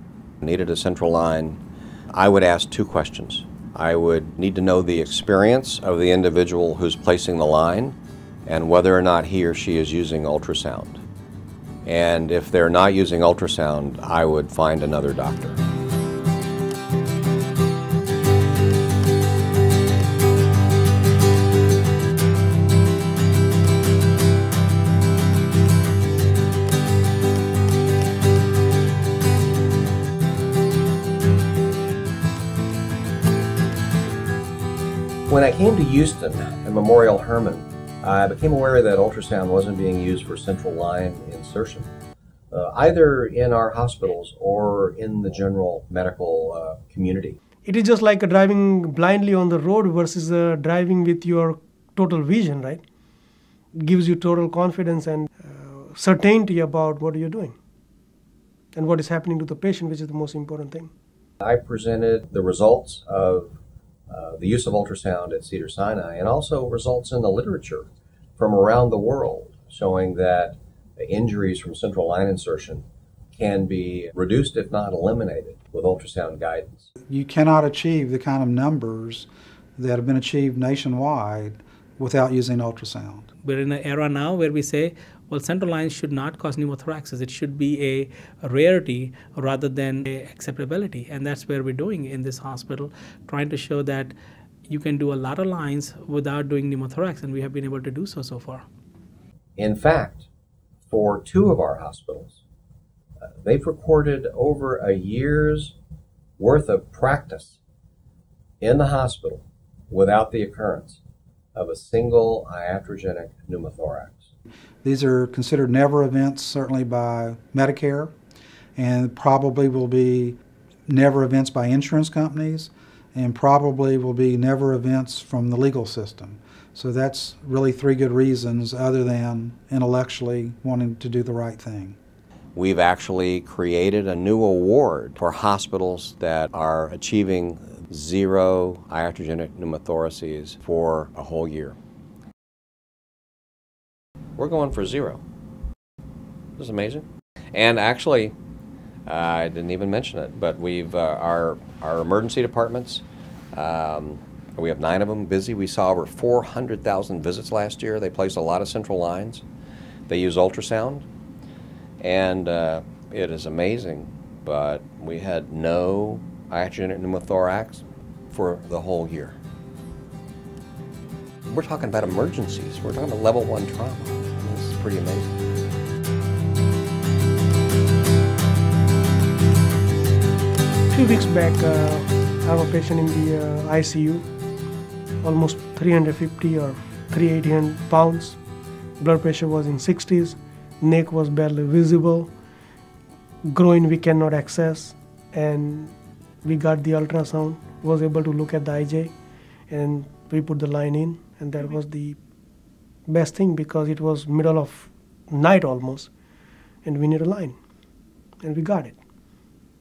needed a central line, I would ask two questions. I would need to know the experience of the individual who's placing the line and whether or not he or she is using ultrasound. And if they're not using ultrasound, I would find another doctor. When I came to Houston at Memorial Hermann, I became aware that ultrasound wasn't being used for central line insertion, uh, either in our hospitals or in the general medical uh, community. It is just like driving blindly on the road versus uh, driving with your total vision, right? It gives you total confidence and uh, certainty about what you're doing and what is happening to the patient, which is the most important thing. I presented the results of uh, the use of ultrasound at Cedar Sinai, and also results in the literature from around the world showing that injuries from central line insertion can be reduced, if not eliminated, with ultrasound guidance. You cannot achieve the kind of numbers that have been achieved nationwide without using ultrasound. We're in an era now where we say, well, central lines should not cause pneumothorax. It should be a, a rarity rather than a acceptability. And that's where we're doing in this hospital, trying to show that you can do a lot of lines without doing pneumothorax, and we have been able to do so so far. In fact, for two of our hospitals, uh, they've recorded over a year's worth of practice in the hospital without the occurrence of a single iatrogenic pneumothorax. These are considered never events, certainly by Medicare, and probably will be never events by insurance companies, and probably will be never events from the legal system. So that's really three good reasons other than intellectually wanting to do the right thing. We've actually created a new award for hospitals that are achieving zero iatrogenic pneumothoraces for a whole year. We're going for zero. This is amazing. And actually, uh, I didn't even mention it, but we've uh, our our emergency departments. Um, we have nine of them busy. We saw over 400,000 visits last year. They place a lot of central lines. They use ultrasound, and uh, it is amazing. But we had no iatrogenic pneumothorax for the whole year. We're talking about emergencies. We're talking about level one trauma. This is pretty amazing. A few weeks back, uh, I have a patient in the uh, ICU, almost 350 or 380 pounds. Blood pressure was in 60s, neck was barely visible, groin we cannot access, and we got the ultrasound, was able to look at the IJ, and we put the line in. And that was the best thing because it was middle of night almost. And we need a line. And we got it.